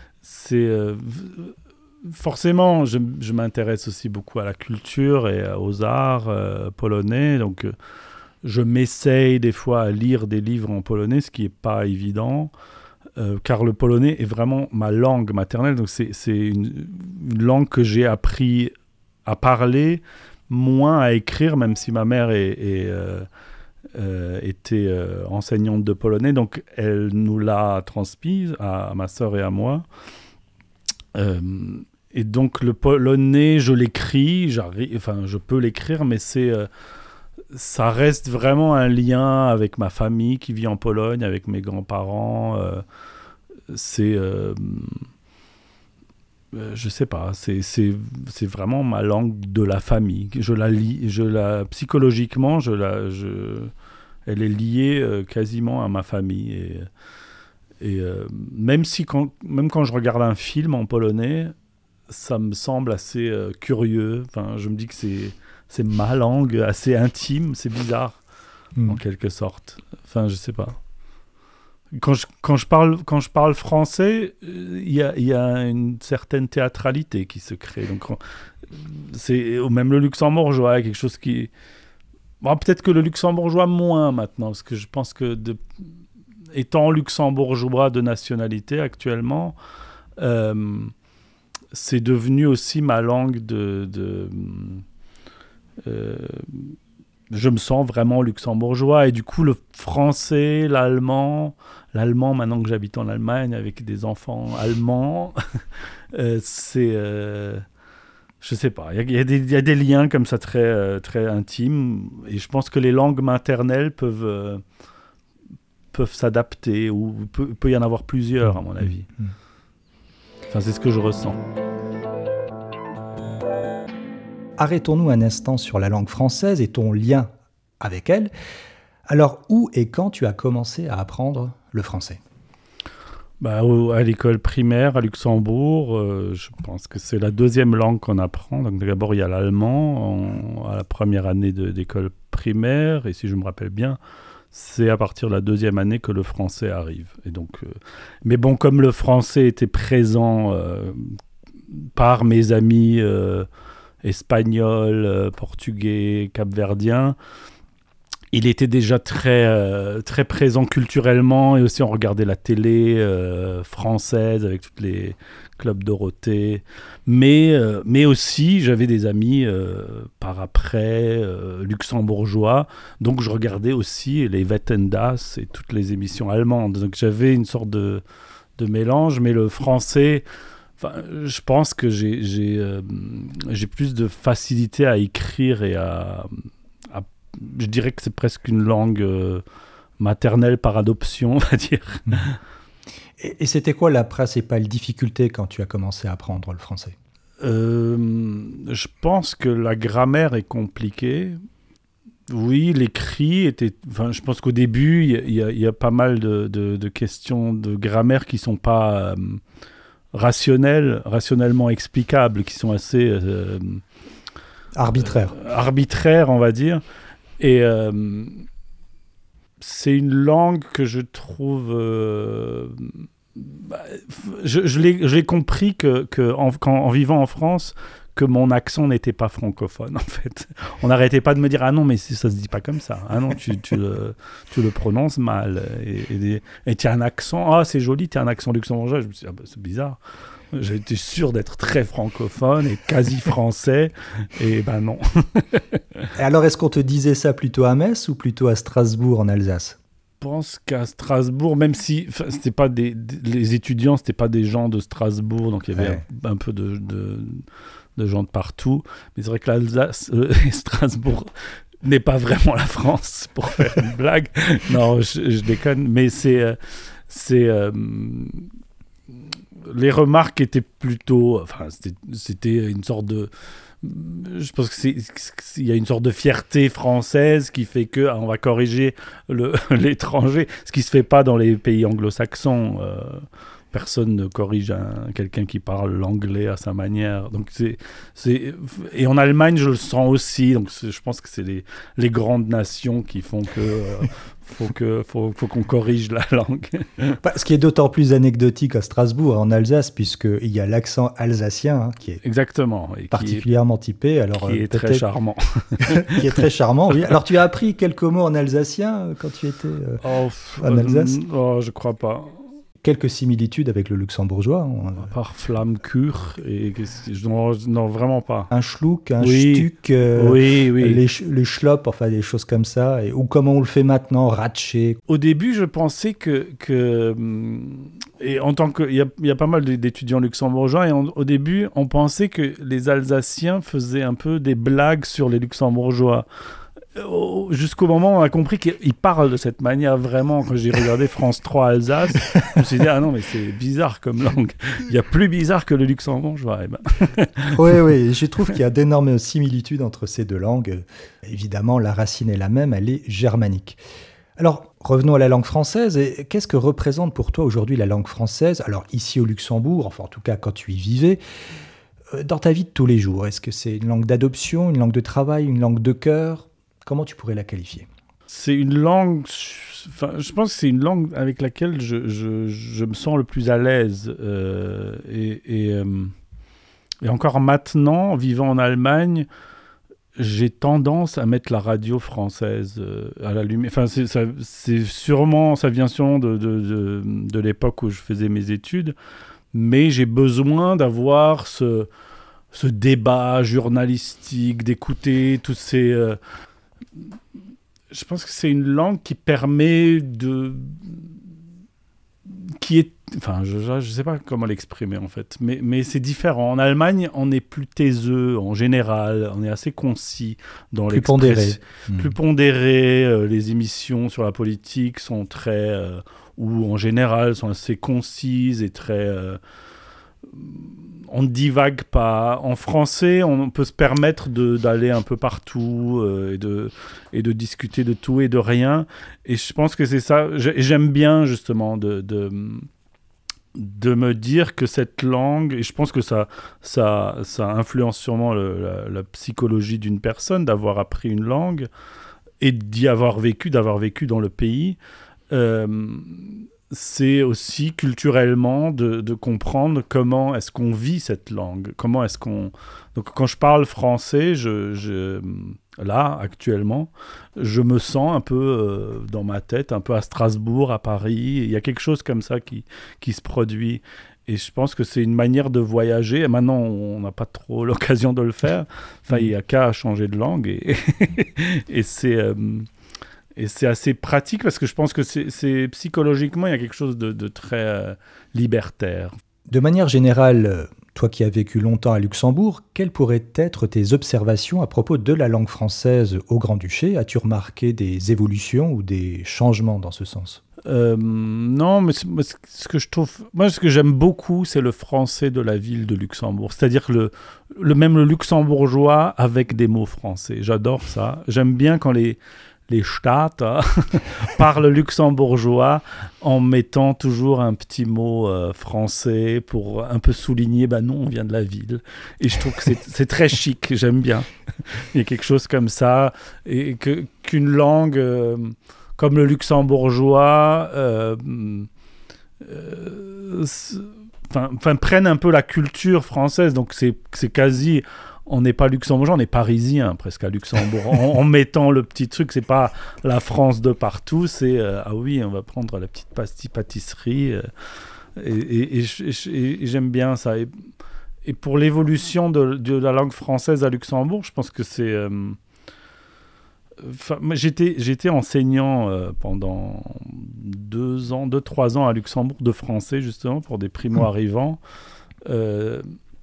euh, forcément, je, m'intéresse aussi beaucoup à la culture et aux arts euh, polonais, donc euh, je m'essaye des fois à lire des livres en polonais, ce qui n'est pas évident. Euh, car le polonais est vraiment ma langue maternelle. Donc c'est une, langue que j'ai appris à parler, moins à écrire, même si ma mère euh, euh, était enseignante de polonais. Donc elle nous l'a transmise à, ma sœur et à moi. Et donc le polonais, je l'écris, enfin je peux l'écrire, mais c'est ça reste vraiment un lien avec ma famille qui vit en Pologne, avec mes grands-parents. Euh, c'est. Euh, euh, je sais pas, c'est vraiment ma langue de la famille. Je la lis, je la, psychologiquement, je la, je, elle est liée quasiment à ma famille. Et même, si quand, même quand je regarde un film en polonais, ça me semble assez curieux. Enfin, je me dis que c'est c'est ma langue assez intime, c'est bizarre hmm. en quelque sorte. Enfin, je sais pas. Quand je, quand je, parle, quand je parle français, euh, il y, a, y, a, une certaine théâtralité qui se crée. Donc, c'est même le luxembourgeois, quelque chose qui. Bon, peut-être que le luxembourgeois moins maintenant, parce que je pense que de... étant luxembourgeois de nationalité actuellement, euh, c'est devenu aussi ma langue de, euh, je me sens vraiment luxembourgeois. Et du coup, le français, l'allemand, l'allemand, maintenant que j'habite en Allemagne avec des enfants allemands, euh, c'est. Euh, je sais pas, il y, y, a des liens comme ça très, très intimes. Et je pense que les langues maternelles peuvent, peuvent s'adapter, ou peut, peut, y en avoir plusieurs, à mon avis. Mm. Enfin, c'est ce que je ressens. arrêtons-nous un instant sur la langue française et ton lien avec elle. Alors, où et quand tu as commencé à apprendre le français? Bah, à l'école primaire à Luxembourg, euh, je pense que c'est la deuxième langue qu'on apprend. Donc d'abord il y a l'allemand à la première année d'école primaire, et si je me rappelle bien, c'est à partir de la deuxième année que le français arrive. Et donc, euh, mais bon, comme le français était présent euh, par mes amis euh, portugais, capverdien. Il était déjà très, très présent culturellement et aussi on regardait la télé française avec tous les clubs Dorothée. Mais, mais aussi, j'avais des amis par après luxembourgeois. Donc je regardais aussi les Wettendas et toutes les émissions allemandes. Donc j'avais une sorte de, de mélange. Mais le français je pense que j'ai euh, plus de facilité à écrire et à, je dirais que c'est presque une langue euh, maternelle par adoption, on va dire. Et, c'était quoi la principale difficulté quand tu as commencé à apprendre le français? Euh, Je pense que la grammaire est compliquée. Oui, l'écrit était. Enfin, je pense qu'au début, il y, a pas mal de, de, questions de grammaire qui sont pas rationnelles, rationnellement explicables, qui sont assez euh, arbitraires. Euh, arbitraires, on va dire. Et euh, c'est une langue que je trouve. Bah, je, je l'ai compris que, que en, vivant en France, que mon accent n'était pas francophone, en fait. On n'arrêtait pas de me dire Ah non, mais ça se dit pas comme ça. Ah non, tu, tu, le, tu le prononces mal. Et tu as un accent. Ah, c'est joli, tu as un accent luxembourgeois. Je me suis dit ah, bah, C'est bizarre. J'étais sûr d'être très francophone et quasi français. Et ben non. et alors, est-ce qu'on te disait ça plutôt à Metz ou plutôt à Strasbourg, en Alsace? Je pense qu'à Strasbourg, même si c'était pas des, les étudiants, c'était pas des gens de Strasbourg, donc il y avait un, peu de, de gens de partout. Mais c'est vrai que l'Alsace euh, et Strasbourg n'est pas vraiment la France, pour faire une blague. Non, je, déconne. Mais c'est... Euh, c'est euh, les remarques étaient plutôt... Enfin, c'était une sorte de je pense qu'il y a une sorte de fierté française qui fait que ah, on va corriger l'étranger, ce qui se fait pas dans les pays anglo-saxons personne ne corrige quelqu'un qui parle l'anglais à sa manière. Donc c'est, c'est, et en Allemagne, je le sens aussi. Donc je pense que c'est les, les grandes nations qui font que euh, faut que faut, faut qu'on corrige la langue. Bah, ce qui est d'autant plus anecdotique à Strasbourg, en Alsace, puisqu'il y a l'accent alsacien hein, qui est exactement particulièrement typé. Alors qui est très charmant. qui est très charmant. Oui. Alors tu as appris quelques mots en alsacien euh, quand tu étais euh, oh, en Alsace? oh, Je crois pas quelques similitudes avec le luxembourgeois. À part Flammkur, et non, non, vraiment pas. Un schluck, un oui. Euh, oui, oui. Les, les schlops, enfin des choses comme ça, et, ou comment on le fait maintenant, ratché. Au début, je pensais que, que hum, et en tant que, il y, y, a pas mal d'étudiants luxembourgeois, et au début, on pensait que les Alsaciens faisaient un peu des blagues sur les luxembourgeois. Euh, jusqu'au moment où on a compris qu'il parle de cette manière vraiment quand j'ai regardé France 3 Alsace je me suis dit ah non mais c'est bizarre comme langue. Il y a plus bizarre que le luxembourgeois eh ben. oui oui je trouve qu'il y a d'énormes similitudes entre ces deux langues. Évidemment la racine est la même elle est germanique. Alors revenons à la langue française et qu'est-ce que représente pour toi aujourd'hui la langue française? Alors ici au Luxembourg enfin en tout cas quand tu y vivais euh, dans ta vie de tous les jours Est-ce que c'est une langue d'adoption, une langue de travail, une langue de cœur? Comment tu pourrais la qualifier? C'est une langue, enfin, je pense que c'est une langue avec laquelle je, je, je me sens le plus à l'aise. Euh, et, euh, et, encore maintenant, vivant en Allemagne, j'ai tendance à mettre la radio française euh, à la lumière. Enfin, c'est sûrement, ça vient sûrement de, de, de, de l'époque où je faisais mes études, mais j'ai besoin d'avoir ce, ce débat journalistique, d'écouter tous ces je pense que c'est une langue qui permet de qui est enfin je ne sais pas comment l'exprimer en fait mais, mais c'est différent. En Allemagne on est plus taiseux en général on est assez concis dans plus pondéré. Plus hmm. pondéré euh, les émissions sur la politique sont très euh, ou en général sont assez concises et très euh, on ne divague pas. En français, on peut se permettre d'aller un peu partout euh, et, de, discuter de tout et de rien. Et je pense que c'est ça. J'aime bien justement de, me dire que cette langue, et je pense que ça influence sûrement la, psychologie d'une personne d'avoir appris une langue et d'y avoir vécu, d'avoir vécu dans le pays. Euh, c'est aussi culturellement de, comprendre comment est-ce qu'on vit cette langue, comment est-ce qu'on... Donc quand je parle français, je, là, actuellement, je me sens un peu euh, dans ma tête, un peu à Strasbourg, à Paris, il y a quelque chose comme ça qui, qui se produit. Et je pense que c'est une manière de voyager. Et maintenant, on n'a pas trop l'occasion de le faire. Enfin, il n'y a qu'à changer de langue. Et, et c'est... Euh, et c'est assez pratique parce que je pense que c'est psychologiquement, il y a quelque chose de, très euh, libertaire. De manière générale, toi qui as vécu longtemps à Luxembourg, quelles pourraient être tes observations à propos de la langue française au Grand-Duché? As-tu remarqué des évolutions ou des changements dans ce sens? Euh, non, mais ce que je trouve, moi, ce que j'aime beaucoup, c'est le français de la ville de Luxembourg. C'est-à-dire le, le même le luxembourgeois avec des mots français. J'adore ça. J'aime bien quand les les Staates parlent luxembourgeois en mettant toujours un petit mot euh, français pour un peu souligner, bah non, on vient de la ville. Et je trouve que c'est très chic, j'aime bien. Il y a quelque chose comme ça, et qu'une langue euh, comme le luxembourgeois... Euh, enfin, prennent un peu la culture française, donc c'est quasi on n'est pas luxembourgeois, on est parisien presque à Luxembourg. en, mettant le petit truc, c'est pas la France de partout, c'est euh, ah oui, on va prendre la petite pastille pâtisserie. Euh, et, j'aime bien ça. Et, pour l'évolution de, la langue française à Luxembourg, je pense que c'est. Euh, j'étais, enseignant pendant deux ans, deux, trois ans à Luxembourg de français, justement, pour des primo-arrivants.